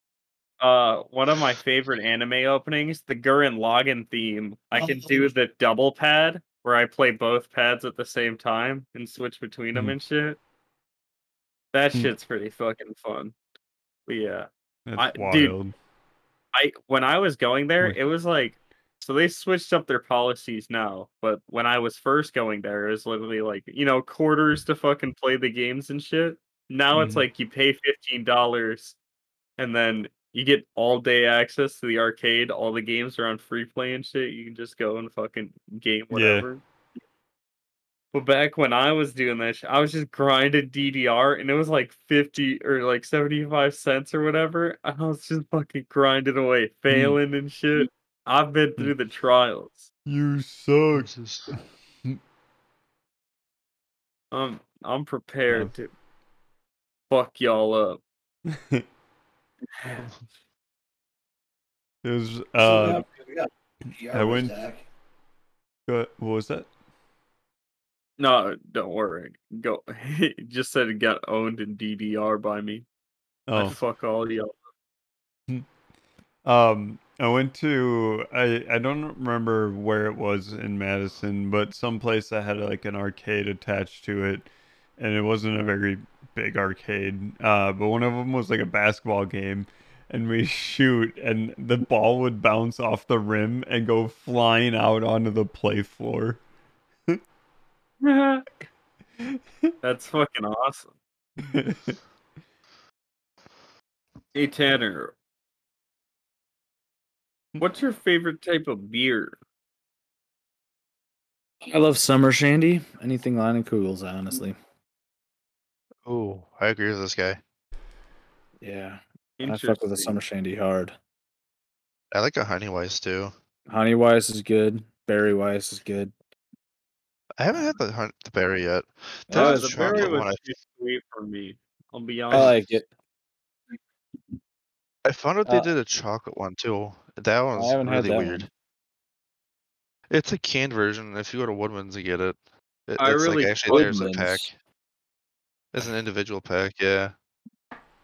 uh one of my favorite anime openings, the Gurren Lagann theme. I can do the double pad where I play both pads at the same time and switch between them Mhm. and shit. That Mhm. shit's pretty fucking fun. But yeah. That's I- wild. dude, I when I was going there, Wait. it was like so they switched up their policies now, but when I was first going there, it was literally like, you know, quarters to fucking play the games and shit. Now it's Mhm. like you pay fifteen dollars and then you get all day access to the arcade. All the games are on free play and shit. You can just go and fucking game Yeah. whatever. But back when I was doing that, sh- I was just grinding DDR, and it was like fifty or like seventy-five cents or whatever. and I was just fucking grinding away, failing and shit. I've been through the trials. You suck. Just- I'm I'm prepared to fuck y'all up. it was So uh, now we got PR I went- stack. go- what was that? No, don't worry. Go. He just said it got owned in DDR by me. I Oh, fuck all y'all. Um, I went to I I don't remember where it was in Madison, but someplace that had like an arcade attached to it, and it wasn't a very big arcade. Uh, but one of them was like a basketball game, and we shoot, and the ball would bounce off the rim and go flying out onto the play floor. That's fucking awesome. Hey Tanner, Hmm. what's your favorite type of beer? I love summer shandy. Anything lining Kugels, honestly. Ooh, I agree with this guy. Yeah. I fuck with the summer shandy hard. I like a Honeywise too. Honey Weiss is good. Berry Weiss is good. I haven't had the, hun- the berry yet. That Uh, was the chocolate berry one. was I, too sweet for me. I'll be I Oh, honest. like it. I found out they uh, did a chocolate one too. That one's haven't had really that one. weird. It's a canned version. If you go to Woodman's, you get it. It- I it's really like actually there's a pack. Woodman's. It's an individual pack. Yeah.